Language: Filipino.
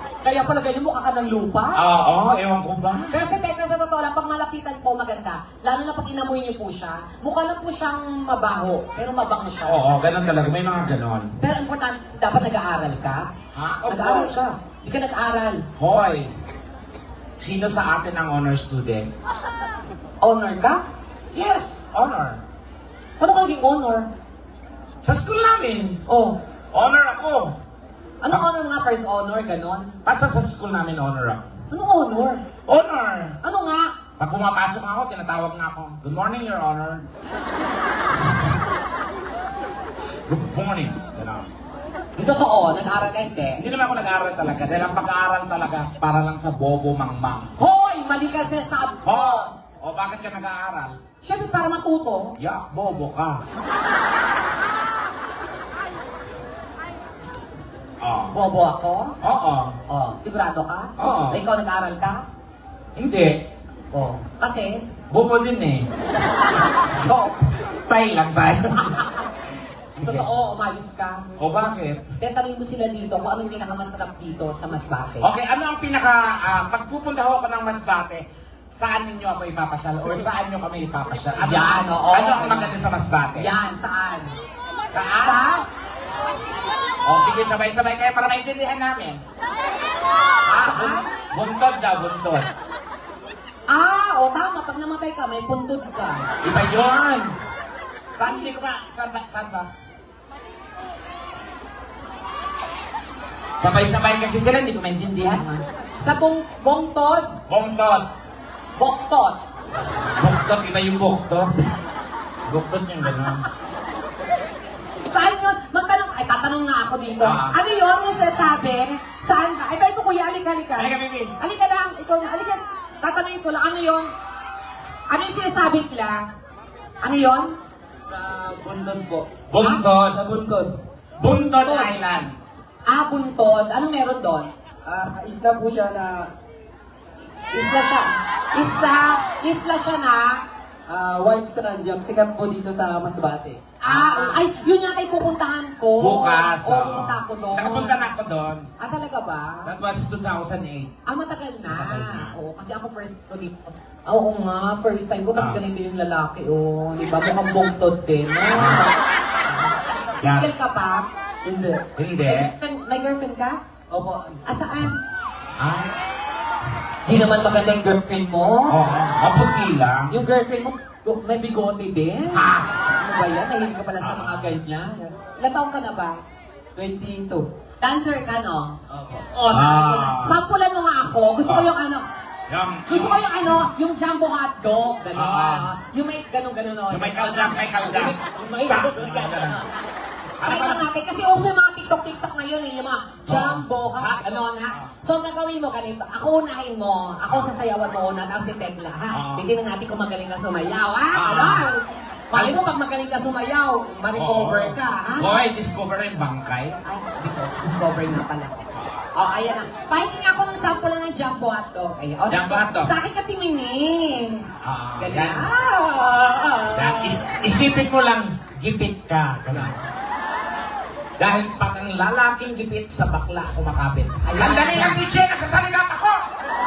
Kaya pala ganyan mukha ka ng lupa? Oo, ewan ko ba? Pero si Tekla, sa totoo lang, pag malapitan po, maganda. Lalo na pag inamoy niyo po siya, mukha lang po siyang mabaho, pero mabango siya. Oo, ganun talaga. May mga ganon. Pero ang importante, dapat nag-aaral ka. Ha? Of Nag-aaral course. ka. Hindi ka nag-aaral. Hoy, sino sa atin ang honor student? Honor ka? Yes, honor. Ano ka naging honor? Sa school namin, Oh, honor ako. Anong honor nga? First honor, ganon? Basta sa school namin, honor ako. Anong honor? Honor! Ano nga? Pag pumapasok ako, tinatawag nga ako, Good morning, Your Honor. Good morning. Ganon. Yung totoo, nag-aaral ka hindi. Hindi naman ako nag-aaral talaga. Dahil ang pag-aaral talaga, para lang sa bobo mangmang. Hoy! Mali ka sa sab Ho! O bakit ka nag-aaral? Siyempre para matuto. Ya, bobo ka. Oh. Bobo ako. Oo. Oh, sigurado ka? Oo. Na ikaw nag-aaral ka? Hindi. Oh. Kasi, Bobo din eh. so, Tay lang tayo. totoo, umayos ka. O bakit? Kaya tanongin mo sila dito kung anong pinakamasarap dito sa Masbate. Okay, ano ang pinaka... ah, pag pupunta ho ako ng Masbate, saan ninyo ako ipapasyal? Or saan nyo kami ipapasyal? Ano, Yan, oo. Ano ang maganda sa Masbate? Yan, saan? Saan? Sa? O sige, sabay-sabay kayo para maintindihan namin. Ah, buntod daw, buntod. Ah, o tama, pag namatay ka, may puntod ka. Iba yun. Saan hindi ko ba? Saan ba? Saan ba? Sabay-sabay kasi sila, hindi ko maintindihan. Sa bong, bongtod, Buntod. boktod. Buktot, iba yung buktot. Buktot yung gano'n. Saan yun? Magtanong, ay tatanong nga ako dito. Ah. Ano yun yung sinasabi? Saan ka? Ito, ito kuya, alika, alika. Halika, baby. Alika lang, ikaw, alika. Tatanungin ko lang, ano yun? Ano yung sinasabi nila? Ano yun? Sa Bundon po. Buntod. Sa Bundon. Buntod Island. Ah, buntod. Ano meron doon? Ah, isla po siya na Isla siya. Isla, isla siya na. Ah, white sand yung sikat po dito sa Masbate. Ah, ay, yun nga tayo pupuntahan ko. Bukas. Oo, oh. pupunta ako doon. Nakapunta na ako doon. Ah, talaga ba? That was 2008. Ah, matagal na. Matagal na. Oo, kasi ako first ko dito. Ah, Oo nga, first time ko, tapos Ah. ganito yung lalaki, oh. Di ba? Mukhang bungtod din. Ah. Single ka pa? Hindi. Hindi. May girlfriend, may girlfriend ka? Opo. Ah, saan? Ah? Di naman maganda yung girlfriend mo. Oo. Maputi lang. Yung girlfriend mo, may bigote din. Ha? Ano ba yan? Nahilig ka pala sa mga ganyan. Ilan taong ka na ba? 22. Dancer ka, no? Opo. Oh, ko na. Ah. Sampulan mo nga ako. Gusto ko Ah. yung ano, Yung, gusto ko yung ano, yung jumbo hotdog. Gano'n. Ah. Yung may ganun-ganun. oh. Yung may kaldak, may kaldak. Yung may. Ano ba? natin, kasi uso yung mga TikTok-TikTok ngayon eh, yung mga jumbo Oh. hot, ano ha. So, ang gagawin mo ganito, ako unahin mo, ako sasayawan mo una, tapos si Tekla, ha? Ah. Natin kung magaling ka sumayaw, ha? Ah. Ano? Pali mo pag magaling ka sumayaw, ma-recover ka, ha? Hoy, discover yung bangkay. Ay, dito, discover nga pala. Oh, ayan na. Pahingin nga ako ng sample na ng jumbo hotdog. Ayan. Oh, Jumbo hotdog. Sa akin ka tinginin. Ah, Ganyan. yan. Ah! Yan, i- isipin mo lang, gipit ka. Ganun. Dahil pag ang lalaking gipit sa bakla kumakapit. Ang dali ng DJ, nagsasalita ako!